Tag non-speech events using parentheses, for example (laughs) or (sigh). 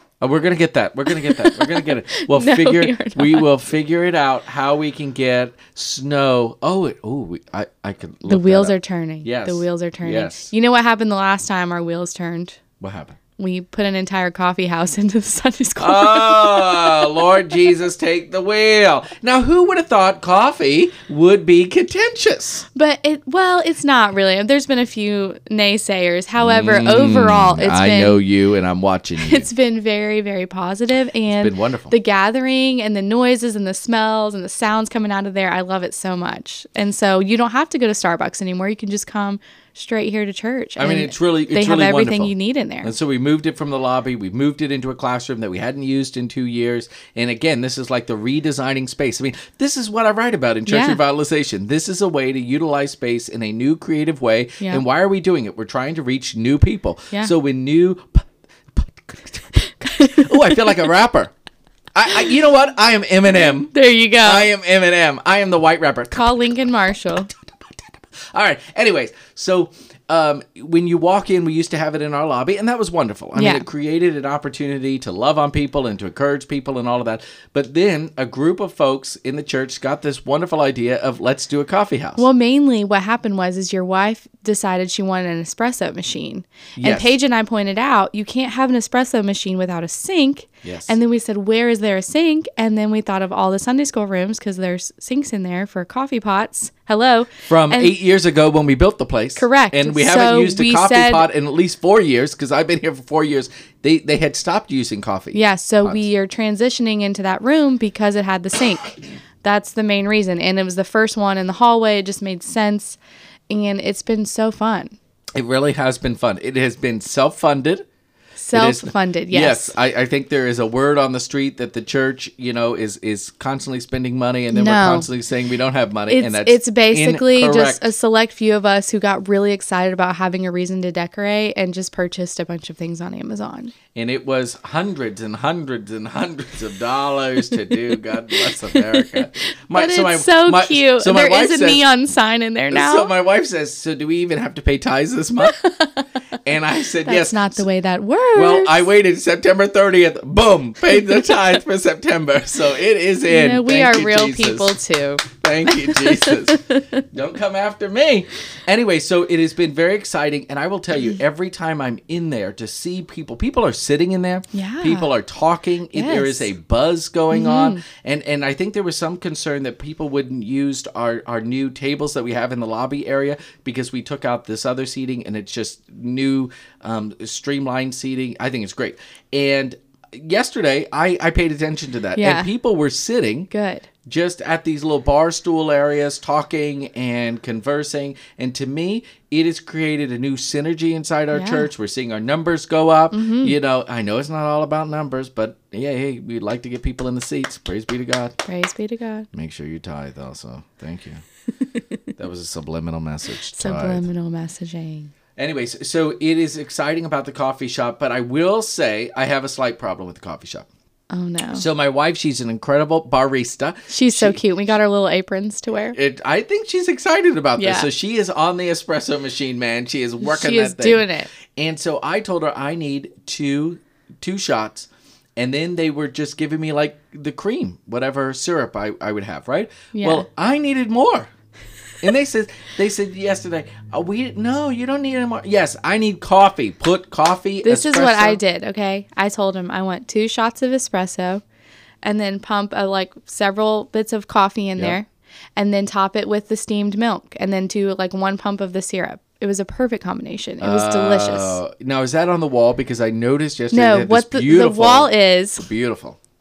Oh, we're gonna get that. We're gonna get that. We're gonna (laughs) get it. We'll No, we figure. are We, not. will figure it out how we can get snow. Oh, it. Oh, we, I I could. Look The wheels that are up. turning. Yes. The wheels are turning. Yes. You know what happened the last time our wheels turned? What happened? We put an entire coffee house (laughs) into the Sunday school. Uh. Oh, Lord Jesus, take the wheel. Now, who would have thought coffee would be contentious? But it well, it's not really. There's been a few naysayers. However, overall, it's Mm, I been know you, and I'm watching you. it's been very very positive and been wonderful. The gathering and the noises and the smells and the sounds coming out of there, I love it so much. And so you don't have to go to Starbucks anymore. You can just come straight here to church. I mean, and it's really- they it's have really everything wonderful. you need in there. And so we moved it from the lobby. We moved it into a classroom that we hadn't used in two years. And again, this is like the redesigning space. I mean, this is what I write about in church Yeah. revitalization. This is a way to utilize space in a new creative way. Yeah. And why are we doing it? We're trying to reach new people. Yeah. So when new, (laughs) oh, I feel like a rapper. I, I, you know what? I am Eminem. (laughs) There you go. I am Eminem. I am the white rapper. Call Lincoln Marshall. All right. Anyways, so um, when you walk in, we used to have it in our lobby, and that was wonderful. I Yeah. mean, it created an opportunity to love on people and to encourage people and all of that. But then a group of folks in the church got this wonderful idea of let's do a coffee house. Well, mainly what happened was is your wife decided she wanted an espresso machine. And Yes. Paige and I pointed out you can't have an espresso machine without a sink. Yes. And then we said, where is there a sink? And then we thought of all the Sunday school rooms because there's sinks in there for coffee pots. Hello. From And- eight years ago when we built the place. Correct. And we So haven't used a we coffee said- pot in at least four years because I've been here for four years. They, they had stopped using coffee. Yeah, so we are transitioning into that room because it had the sink. That's the main reason. And it was the first one in the hallway. It just made sense. And it's been so fun. It really has been fun. It has been self funded. It Self is- funded. Yes. I, I think there is a word on the street that the church, you know, is is constantly spending money, and then we're No. constantly saying we don't have money, and it's that's it's basically just incorrect. a select few of us who got really excited about having a reason to decorate and just purchased a bunch of things on Amazon. and it was hundreds and hundreds and hundreds of dollars to do. God bless (laughs) America. My, But it's so my- cute. so my there wife is a says- neon sign in there now. So my wife says, "So do we even have to pay tithes this month?" (laughs) and I said, That's "Yes." not the way that works. well, I waited September 30th. (laughs) Boom, paid the tithe for September. So it is in. You know, we Thank are you, real Jesus. people too. Thank (laughs) you, Jesus. Don't come after me. Anyway, so it has been very exciting. And I will tell Mm. you, every time I'm in there to see people, people are sitting in there. Yeah. People are talking. It- There is Yes. Mm. a buzz going on. And and I think there was some concern that people wouldn't use our, our new tables that we have in the lobby area because we took out this other seating and it's just new um, streamlined seating. I think it's great. And yesterday I, I paid attention to that. Yeah. And people were sitting Good. just at these little bar stool areas talking and conversing and to me it has created a new synergy inside our Yeah. Mm-hmm. church we're seeing our numbers go up you know i know it's not all about numbers but yeah hey we'd like to get people in the seats praise be to god Praise be to God. make sure you tithe also thank (laughs) you that was a subliminal message tithe. Subliminal messaging. anyways so it is exciting about the coffee shop but i will say i have a slight problem with the coffee shop Oh no. so my wife she's an incredible barista She's so cute. We got her little aprons to wear. It, I think she's excited about this. Yeah. So she is on the espresso machine, man. She is working. She that is thing. doing it. And so I told her I need two two shots, and then they were just giving me like the cream, whatever syrup I, I would have, right? Yeah. Well, I needed more. And they said they said yesterday, oh, we no, you don't need any more. Yes, I need coffee. Put coffee. This is what I espresso." did, okay? I told him I want two shots of espresso and then pump uh, like several bits of coffee in there and then top it with the steamed milk and then do like one pump of the syrup. It was a perfect combination. It was Oh. delicious. Uh, now is that on the wall? Because I noticed yesterday. they No, had what this the, the beautiful- wall is. Beautiful.